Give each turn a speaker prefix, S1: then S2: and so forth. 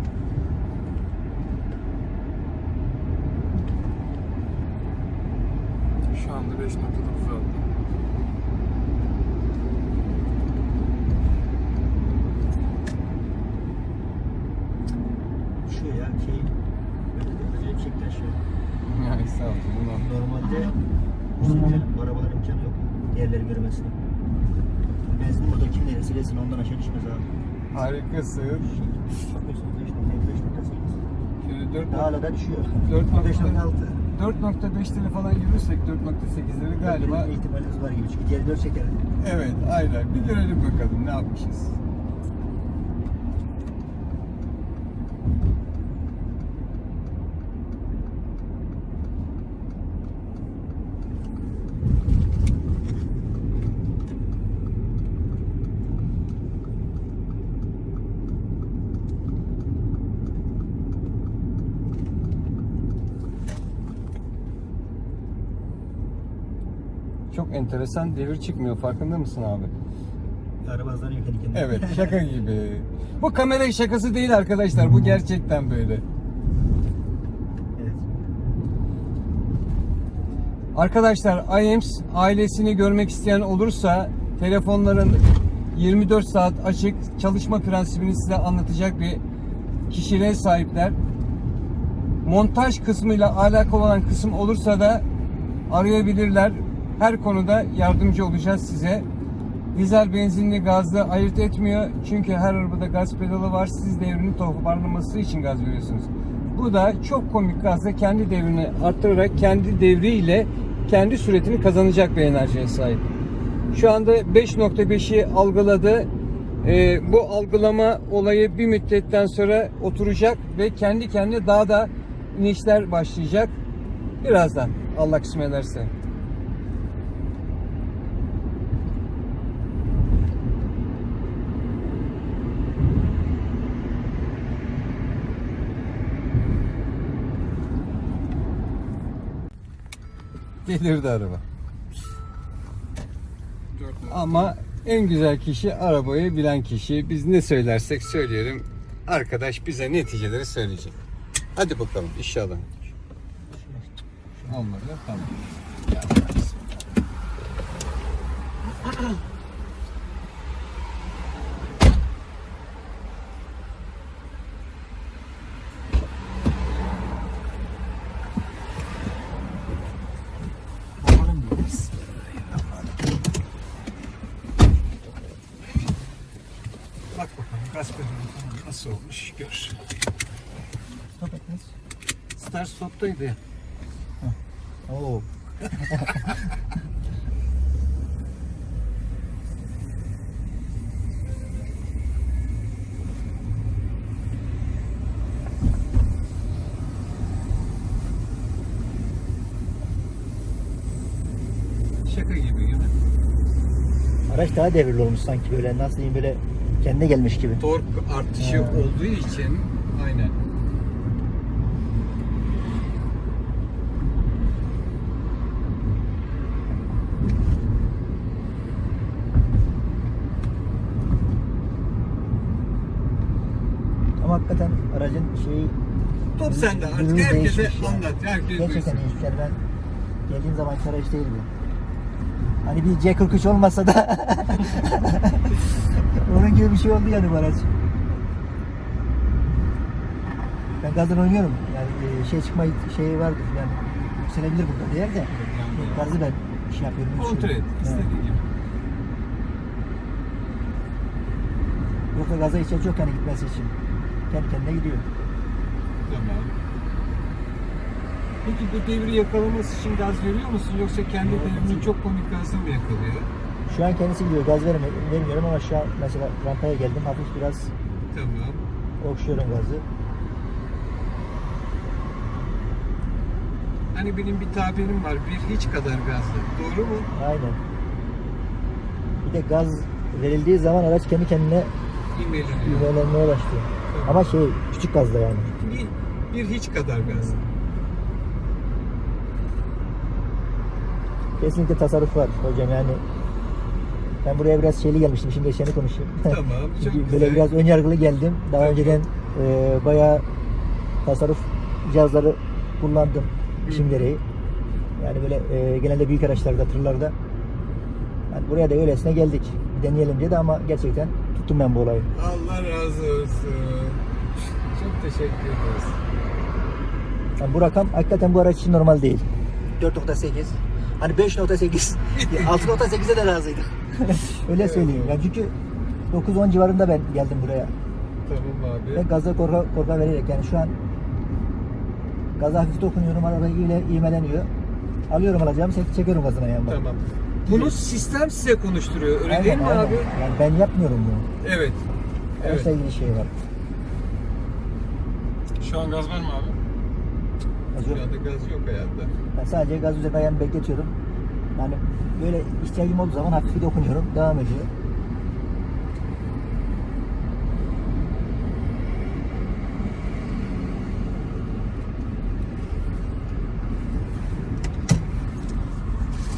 S1: Şu anda 5.9 aldı.
S2: düşüyor ya şey böyle de acayip şekilde aşıyor.
S3: Ya estağfurullah.
S2: Normalde üstünde bu arabalar imkanı yok. Diğerleri görmesine. Benzin motor kim verir silesin ondan aşağı düşmez abi.
S3: Harikasın.
S2: Bakıyorsun 5.8.
S3: Şöyle 4
S2: Hala da düşüyor.
S3: 4.6
S2: 5.6.
S3: 4.5'leri falan yürürsek 4.8'leri galiba
S2: ihtimalimiz var gibi çünkü diğer 4 çeker.
S3: evet aynen bir görelim bakalım ne yapmışız. Çok enteresan devir çıkmıyor farkında mısın abi?
S2: Araba hızlanıyor kendi kendine.
S3: Evet şaka gibi. Bu kamera şakası değil arkadaşlar bu gerçekten böyle.
S2: evet.
S3: Arkadaşlar IEMS ailesini görmek isteyen olursa telefonların 24 saat açık çalışma prensibini size anlatacak bir kişiliğe sahipler. Montaj kısmıyla alakalı olan kısım olursa da arayabilirler. Her konuda yardımcı olacağız size. Dizel, benzinli, gazlı ayırt etmiyor. Çünkü her arabada gaz pedalı var. Siz devrini toparlaması için gaz veriyorsunuz. Bu da çok komik gazla kendi devrini arttırarak kendi devriyle kendi süretini kazanacak bir enerjiye sahip. Şu anda 5.5'i algıladı. Ee, bu algılama olayı bir müddetten sonra oturacak ve kendi kendine daha da inişler başlayacak. Birazdan Allah kısmet ederse. Delirdi araba.
S1: 4
S3: Ama en güzel kişi arabayı bilen kişi. Biz ne söylersek söyleyelim. Arkadaş bize neticeleri söyleyecek. Hadi bakalım inşallah. Olmadı tamam.
S2: Bakalım bir.
S3: Bak bakalım gaz olmuş gör.
S2: Stop etmez.
S3: Start stop'taydı ya.
S2: Oo.
S3: Şaka gibi mi?
S2: Araç daha devirli olmuş sanki böyle nasıl diyeyim böyle kendine gelmiş gibi.
S3: Tork artışı
S2: Ha.
S3: olduğu için aynen.
S2: Ama hakikaten aracın şeyi
S3: Top sende artık herkese
S2: değişmiş
S3: anlat. Herkes
S2: gerçekten
S3: duysun.
S2: Yani ben geldiğim zaman araç değil bu. Hani bir C43 olmasa da onun gibi bir şey oldu yani bu araç. Ben gazdan oynuyorum. Yani e, şey çıkma şeyi vardır yani yükselebilir burada değer de. Gazı ben şey yapıyorum.
S3: Kontrol et. istediğin gibi.
S2: Yoksa gaza ihtiyaç yok yani gitmesi için. Kendi kendine gidiyor.
S3: Tamam. Peki bu devri yakalaması için gaz veriyor musun yoksa kendi devrini çok komik gazla mı yakalıyor?
S2: Şu an kendisi gidiyor. Gaz verme, vermiyorum ama şu an mesela rampaya geldim. Hafif biraz
S3: Tamam.
S2: okşuyorum gazı.
S3: Hani benim bir tabirim var, bir hiç kadar gazlı. Doğru mu?
S2: Aynen. Bir de gaz verildiği zaman araç kendi kendine
S3: İmeliyor.
S2: ivmelenmeye başlıyor. Ama şey küçük gazda yani.
S3: Bir, bir hiç kadar gazlı.
S2: Kesinlikle tasarruf var hocam yani. Ben buraya biraz şeyli gelmiştim. Şimdi geçeni konuşayım.
S3: Tamam, çok
S2: Böyle
S3: güzel.
S2: biraz ön yargılı geldim. Daha
S3: Tabii.
S2: önceden e, bayağı tasarruf cihazları kullandım işim gereği. Yani böyle e, genelde büyük araçlarda, tırlarda. Yani buraya da öylesine geldik. Bir deneyelim diye de ama gerçekten tuttum ben bu olayı.
S3: Allah razı olsun. Çok teşekkür ederiz.
S2: Yani bu rakam hakikaten bu araç için normal değil. 4.8 Hani 5.8 6.8'e de razıydık. Öyle söyleyeyim. Yani çünkü 9-10 civarında ben geldim buraya.
S3: Tamam abi.
S2: Ve gaza korka, korka vererek yani şu an gaza hafif dokunuyorum araba ile ivmeleniyor. Alıyorum alacağımı çek, çekiyorum gazına yani. bak.
S3: Tamam. Bunu sistem size konuşturuyor. Öyle
S2: Aynen,
S3: değil mi
S2: aynen.
S3: abi?
S2: Yani ben yapmıyorum bunu.
S3: Evet.
S2: Evet.
S3: Evet.
S2: ilgili şey var.
S1: Şu an gaz var mı abi?
S2: Gaz
S3: Şu
S2: yok.
S3: anda gaz yok hayatta.
S2: Ben sadece gaz üzerine ayağımı bekletiyorum. Yani böyle ihtiyacım olduğu zaman hafif dokunuyorum. Devam ediyor.